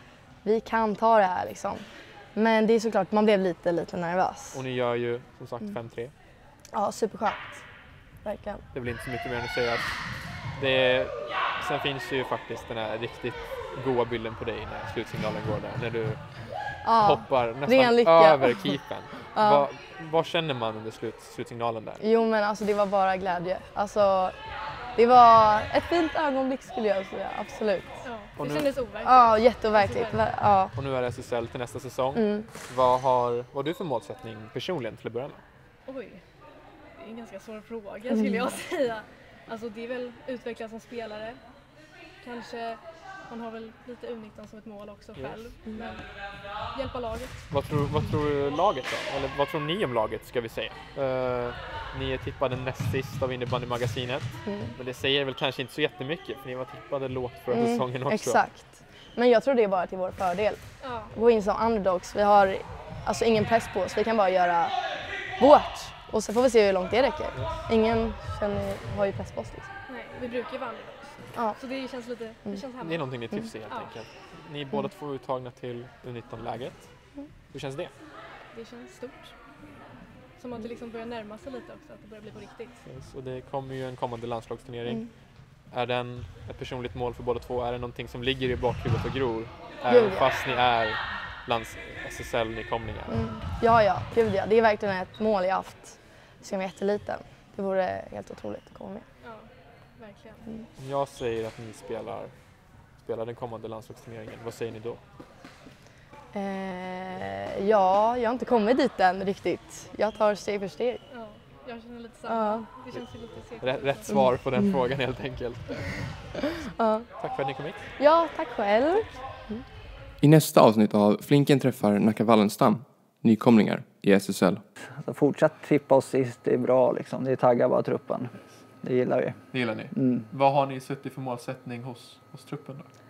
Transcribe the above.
vi kan ta det här liksom. Men det är såklart, man blev lite, lite nervös. Och ni gör ju som sagt Mm. 5-3. Ja, superskönt. Verkligen. Det väl inte så mycket mer än att säga. Det sen finns ju faktiskt den här riktigt goa bilden på dig när slutsignalen går där. När du Ja. hoppar nästan över keepern. Ja. Vad, vad känner man under slut, slutsignalen där? Jo, men alltså det var bara glädje. Alltså, det var ett fint ögonblick skulle jag säga, absolut. Ja. Och Det nu, kändes overkligt. Ja, jätteoverkligt. Ver- Ja. och nu är det SSL till nästa säsong. Mm. Vad har, vad har du för målsättning personligen till att börja med? Oj, en ganska svår fråga Mm. skulle jag säga. Alltså det är väl utvecklas som spelare. Kanske, man har väl lite U19 som ett mål också Ja. själv. Men hjälpa laget. Vad tror, vad tror laget då? Eller vad tror ni om laget ska vi säga? Eh, ni är tippade näst sist av innebandymagasinet. Mm. Men det säger väl kanske inte så jättemycket för ni var tippade lågt förra Mm, säsongen också. Exakt. Men jag tror det är bara till vår fördel. Ja, Gå in som underdogs. Vi har alltså ingen press på oss. Vi kan bara göra vårt. Och så får vi se hur långt det räcker. Ingen känner, har ju press på oss. Liksom. nej, vi brukar ju vara underdogs. Ja. Så det känns lite, det Mm. känns hemma. Det är någonting ni trivs i helt Ja. enkelt. Ni är båda två uttagna till U19-läget. Mm. Hur känns det? Det känns stort. Som att det liksom börjar närma sig lite också, att det börjar bli på riktigt. Så det kommer ju en kommande landslagsturnering. Mm. Är den ett personligt mål för båda två? Är det någonting som ligger i bakhuvudet och gror? Även fast ni är lands SSL-nykomlingar? Mm. Ja, ja, gud ja. Det är verkligen ett mål jag haft sedan jag var jätteliten. Det vore helt otroligt att komma med. Ja, verkligen. Om jag säger att ni spelar, spelar den kommande landslagsturneringen, vad säger ni då? Eh, ja, jag har inte kommit dit än riktigt. Jag tar steg för steg. Ja, jag känner lite samma. Ja. Det känns ju lite segt. Rätt, rätt svar på den frågan helt enkelt. Ja, Tack för att ni kom hit. ja tack själv. I nästa avsnitt av Flinken träffar Nacka Wallenstam, nykomlingar i SSL. Så fortsätt tippa oss sist, det är bra liksom. Det taggar bara truppen. Det gillar vi. Det gillar ni. Mm. Vad har ni suttit för målsättning hos, hos truppen då?